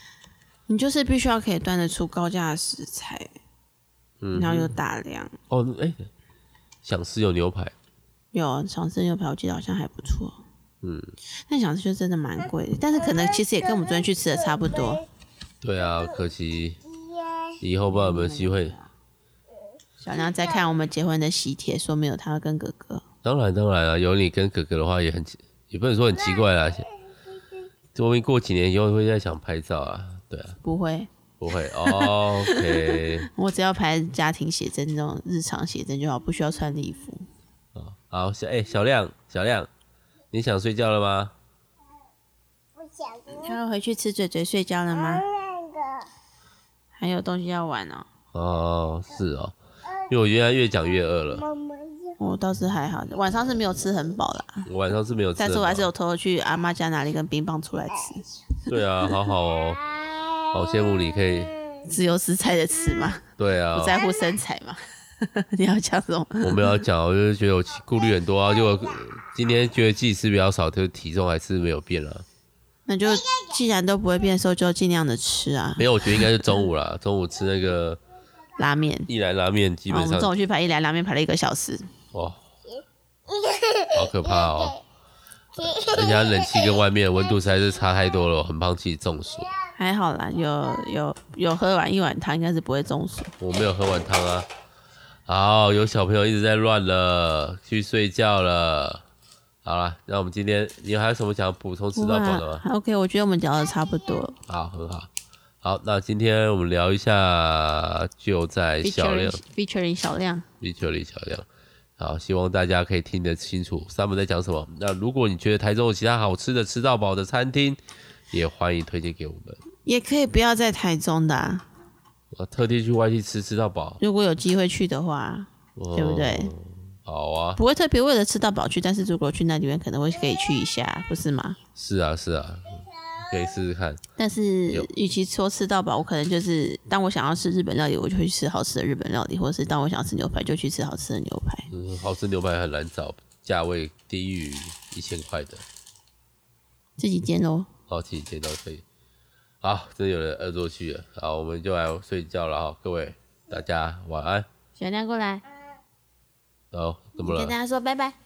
你就是必须要可以端得出高价的食材，嗯然后又大量。哦，哎、想吃有牛排，有啊想吃牛排，我记得好像还不错。嗯，但想吃就真的蛮贵的，但是可能其实也跟我们昨天去吃的差不多。对 啊，可惜以后不知道有没有机嗯会。小梁在看我们结婚的喜帖，说没有他跟哥哥。当然当然啊，有你跟哥哥的话也很奇，也不能说很奇怪啦，啊说不定过几年以后会再想拍照啊，对啊，不会，不 会，OK。我只要拍家庭写真这种日常写真就好，不需要穿礼服。好，小哎、小亮，小亮，你想睡觉了吗？不想他要回去吃嘴嘴睡觉了吗？妈还有东西要玩哦。哦，是哦，因为我原来越讲越饿了，呃妈妈要我倒是还好，晚上是没有吃很饱啦，我晚上是没有吃的但饱，是我还是有偷偷去阿妈家拿了一根冰棒出来吃，对啊，好好哦，好羡慕你可以，自由自在的吃嘛，对啊不，在乎身材嘛。 你要讲什么？我没有要讲，我就是觉得我顾虑很多啊，就今天觉得自己吃比较少，就体重还是没有变啊，那就既然都不会变瘦，就尽量的吃啊没。有，我觉得应该是中午啦，中午吃那个拉面，一兰拉面，基啊，本我上们中午去排一来拉面排了一个小时，哇，好可怕哦。人家冷气跟外面的温度实在是差太多了，我很怕自己中暑。还好啦，有有有喝完一碗汤，应该是不会中暑。我没有喝完汤啊。好，有小朋友一直在乱了，去睡觉了。好了，那我们今天你还有什么想补充吃到饱的吗？还 OK，我觉得我们聊的差不多了。好，很好。好，那今天我们聊一下就在小亮 featuring featuring 小亮， ，literally 小亮。好，希望大家可以听得清楚三本在讲什么。那如果你觉得台中有其他好吃的吃到饱的餐厅，也欢迎推荐给我们。也可以不要在台中的、啊，我特地去外地吃吃到饱，如果有机会去的话，对不对嗯？好啊，不会特别为了吃到饱去，但是如果去那里面可能会可以去一下，不是吗？是啊，是啊，可以试试看。但有是与其说吃到饱，我可能就是当我想要吃日本料理，我就去吃好吃的日本料理，或是当我想吃牛排，就去吃好吃的牛排。嗯，好吃牛排很难找，价位低于一千块的，自己煎喽，好，请你见到可以。好，真的有人恶作剧了，好，我们就来睡觉了哈，各位大家晚安。小亮过来，哦，怎么跟大了？家说拜拜，